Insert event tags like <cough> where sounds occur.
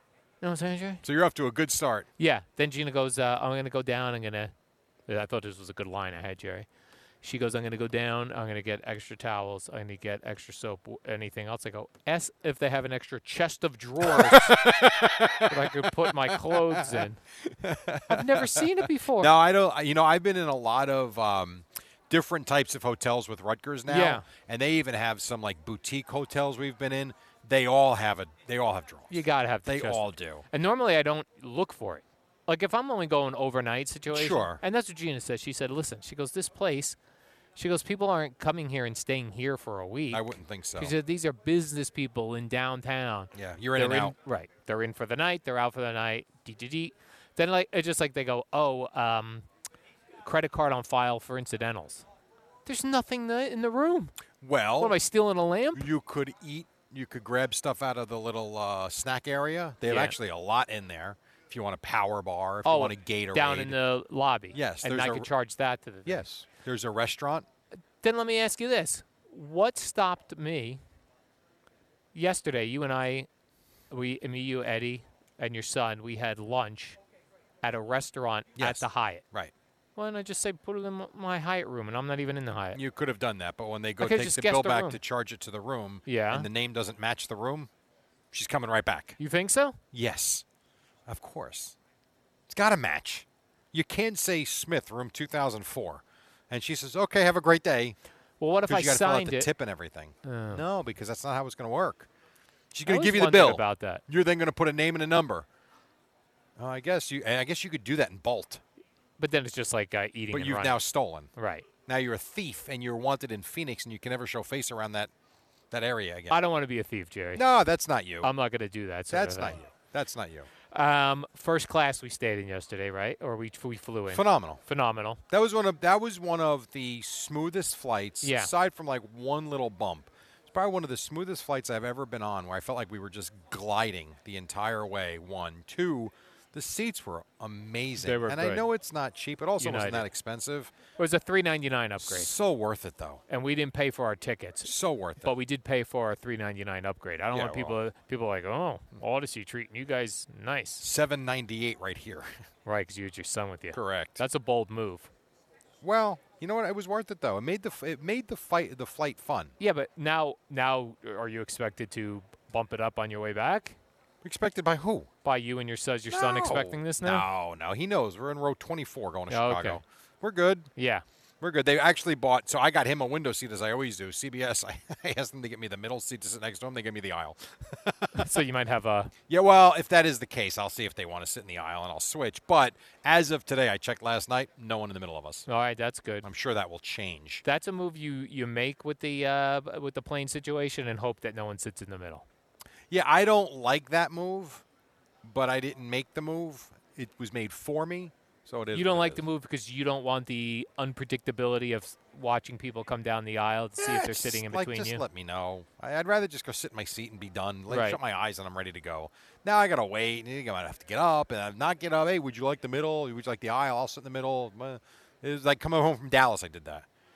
what I'm saying, Jerry? So you're off to a good start. Yeah. Then Gina goes, uh, I'm going to go down. I'm going to. I thought this was a good line I had, Jerry. She goes, I'm going to go down. I'm going to get extra towels. I'm going to get extra soap, w- anything else. I go, S if they have an extra chest of drawers that I could put my clothes in. I've never seen it before. No, I don't. I- You know, I've been in a lot of um, different types of hotels with Rutgers now, Yeah. and they even have some like boutique hotels we've been in. They all have a. They all have drawers. You got to have the they chest- all do. And normally I don't look for it. Like if I'm only going overnight situation. Sure. And that's what Gina said. She said, listen, she goes, this place, she goes, people aren't coming here and staying here for a week. I wouldn't think so. She said, these are business people in downtown. Yeah, you're in They're and out. Right. They're in for the night. They're out for the night. Dee-dee-dee. Then like it's just like they go, oh, um, credit card on file for incidentals. There's nothing th- in the room. Well, What am I stealing a lamp? you could eat. You could grab stuff out of the little uh, snack area. They have Yeah. actually a lot in there. If you want a power bar, if you oh, want a Gatorade, down in the lobby. Yes, and there's I a could r- charge that to the. thing. yes, there's a restaurant. Then let me ask you this: What stopped me yesterday? You and I, we, me, you, Eddie, and your son, we had lunch at a restaurant Yes. at the Hyatt. Right. Why don't I just say put it in m- my Hyatt room, and I'm not even in the Hyatt? You could have done that, but when they go could've take just the guessed bill the back room. to charge it to the room, Yeah. and the name doesn't match the room, she's coming right back. You think so? Yes, of course. It's got to match. You can't say Smith, room 2004, and she says, "Okay, have a great day." Well, what if I Because you got to fill out signed the it? Oh. tip and everything. No, because that's not how it's going to work. She's I going to always give you the wondered bill. about that. You're then going to put a name and a number. Uh, I guess you. and I guess you could do that in Bolt, But then it's just like uh, eating. but and you've running. now stolen. right. Now you're a thief, and you're wanted in Phoenix, and you can never show face around that that area again. I don't want to be a thief, Jerry. no, that's not you. I'm not going to do that. sort <laughs> that's of not thing. you. That's not you. Um, first class we stayed in yesterday, right? Or we we flew in. Phenomenal. Phenomenal. That was one of that was one of the smoothest flights. Yeah. Aside from like one little bump, it's probably one of the smoothest flights I've ever been on, where I felt like we were just gliding the entire way. One, two, the seats were amazing. They were and I good. know it's not cheap. It also wasn't United. that expensive. It was a 3.99 upgrade, So worth it though. and we didn't pay for our tickets. So worth it. But we did pay for our 3.99 upgrade. I don't Yeah, want people people like, oh, Odyssey treating you guys nice, Seven ninety eight right here. <laughs> right? Because you had your son with you. Correct. That's a bold move. well, you know what? It was worth it though. It made the f- it made the fight the flight fun. Yeah, but now now are you expected to bump it up on your way back? Expected by who? By you and your son, your son expecting this now? No, no, he knows. We're in row 24 going to Oh, okay. Chicago. We're good. Yeah. We're good. They actually bought, so I got him a window seat as I always do. CBS, <laughs> I, I asked them to get me the middle seat to sit next to him. They gave me the aisle. so you might have a Yeah, well, if that is the case, I'll see if they want to sit in the aisle and I'll switch. But as of today, I checked last night, no one in the middle of us. All right, that's good. I'm sure that will change. That's a move you you make with the uh, b- with the plane situation and hope that no one sits in the middle. Yeah, I don't like that move, but I didn't make the move. It was made for me, so it is. You don't what it like the is. move because you don't want the unpredictability of s- watching people come down the aisle to see Yeah, if they're just, sitting in like, between just you. let me know. I- I'd rather just go sit in my seat and be done. Let Right. shut my eyes and I'm ready to go. Now I gotta wait. And I might have to get up and I'm not get up. Hey, would you like the middle? Would you like the aisle? I'll sit in the middle. Uh, It was like coming home from Dallas. I did that.